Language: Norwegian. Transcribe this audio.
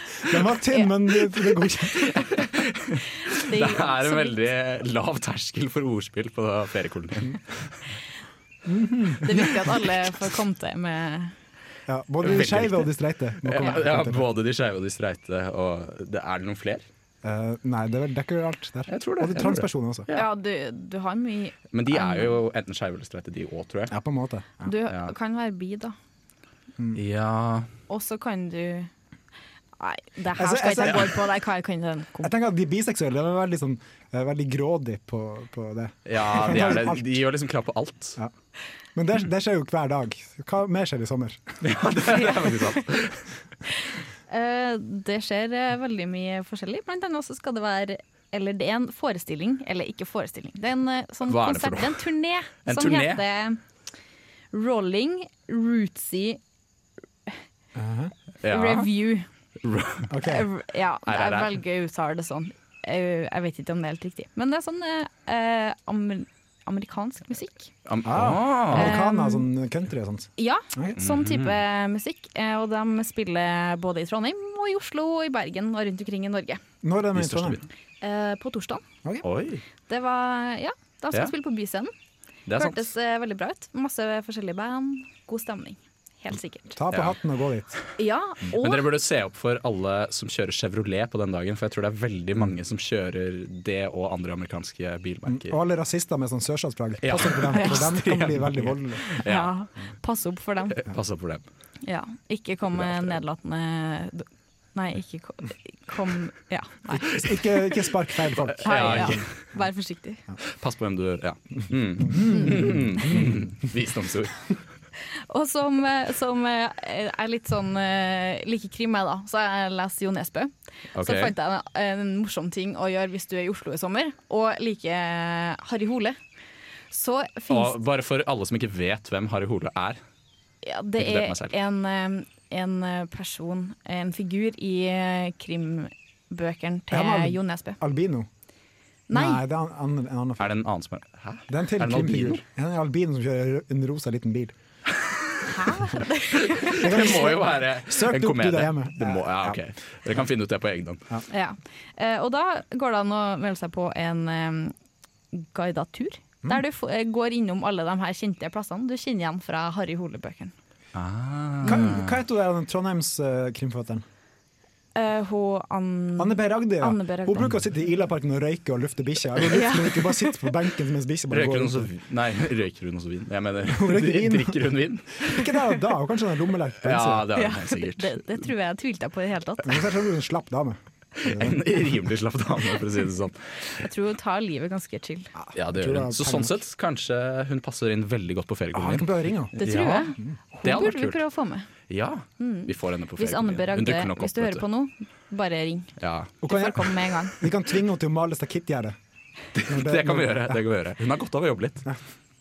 Den var tynn, men det det går ikke. De- Det er en så vidt- veldig lav terskel for ordspill på feriekolonien. Det er viktig at alle får komme til med Ja, både de Veldig skeive og de streite. må komme Ja, til. både de skeive og de streite. Og det, er det noen flere? Eh, nei, det er vel- dekker vel alt der. Jeg tror det, Og jeg tror det. transpersoner også. Ja. Ja, du, du har mye Men de er jo enten skeive eller streite, de òg, tror jeg. Ja, på en måte. Du Ja. kan være bi, da. Ja, Og så kan du Nei, det her Altså, skal ikke altså- jeg gå på. Det er hva jeg kan den Jeg tenker at De biseksuelle de er veldig, sånn, eh, veldig grådig på, på det. ja de, er det. de gjør liksom krav på alt. Ja. Men det, det skjer jo hver dag. Hva mer skjer i sommer? Det er veldig sant. Eh, det skjer eh, veldig mye forskjellig. Blant annet så skal det være Eller det er en forestilling, eller ikke forestilling. Det er en eh, sånn Hva er det for konsert, det er en turné En som turné? heter Rolling Rootsy Ja. Review. Ok, Eh, Ja, jeg RRR. velger å uttale det sånn. Eh, Jeg vet ikke om det er helt riktig. Men det er sånn eh, eh, amer amerikansk musikk. Am ah, ah. Amerikaner, sånn country og sånt. Ja, Ok. Mhm. sånn type musikk. Eh, Og de spiller både i Trondheim og i Oslo og i Bergen og rundt omkring i Norge. Når er det De med i største Trondheim? byene. Eh, På torsdag. Oi, Det var Ja, de skal Ja. spille på Byscenen. det er sant. Hørtes eh, veldig bra ut. Masse forskjellige band. God stemning. Helt sikkert. Ta på Ja. hatten og gå dit. Ja, og Men dere burde se opp for alle som kjører Chevrolet på den dagen, for jeg tror det er Mm. veldig mange som kjører det og andre amerikanske bilmerker. Og alle rasister med sånn sørstatsplagg. Ja. Pass opp for dem, for dem kan bli veldig voldelige. ja, pass opp for dem. Eh, Pass opp for dem. Ja, ikke kom med nedlatende Nei, ikke kom, kom Ja, nei. Ikke, ikke spark feil folk. Hei, Ja, ja. ikke- Vær forsiktig. Pass på hvem du Ja. Mm. Mm. Visdomsord. Og som, eh, som eh, er litt sånn eh, like krim jeg, da, så jeg leser Jo Nesbø. Så Ok. fant jeg en, en morsom ting å gjøre hvis du er i Oslo i sommer, og liker Harry Hole. Så fins Og bare for alle som ikke vet hvem Harry Hole er. ja, Det inkludert meg selv. er en, eh, en eh, person, en figur, i eh, krimbøkene Er til han al- Jo Nesbø. Albino? Nei, det er en, en, en Er annen film. det en annen som er Hæ? Det er en til er det en albino? krimfigur. Det er En albino som kjører en rosa liten bil. hæ? Det Det kan- må jo være Søk en det opp du komedie. der hjemme. Det må, ja, ok. Dere kan finne ut det på egen hånd. Ja. Eh, og da går det an å melde seg på en eh, guidet tur. Mm. Der du f eh, går innom alle de her kjente plassene du kjenner igjen fra Harry Hole-bøkene. Hva, hva heter hun der, den Trondheims uh, krimforfatteren? Eh, hun Ann... Anne B. Ragde. Ja. Anne B. Ragde. Hun bruker å sitte i Ilaparken og røyke og lufte bikkja. Hun lufter Ja. ikke, bare sitter på benken mens bikkja bare Røyker går hun rundt. også vin? Nei, røyker hun også vin? Jeg mener, røyker vin. drikker hun vin? Ikke der og da, og kanskje en lommelert på Ja, innsiden. det er Ja, hun helt det, sikkert. det tror jeg jeg tvilte på i det hele tatt. Men så er sånn hun en slapp dame. En rimelig slapp dame, for å si det sånn. Jeg tror hun tar livet ganske chill. Ja, det Tror gjør det hun. er Så penger. sånn sett, kanskje hun passer inn veldig godt på Ah, jeg kan feriekolonien. prøve å ringe henne. Det tror Ja. Mm. jeg. Hun Det hadde vært burde vi kult. prøve å få med. Ja, vi får henne på Hvis Anne B. feriekolonien. Hun Ragde, dukker nok hvis opp. du vet hører på nå, bare ring. Ja, Hun Du kan- får komme med en gang. Vi kan tvinge henne til å male stakittgjerde. det kan vi gjøre. Det kan vi gjøre. Hun har godt av å jobbe litt.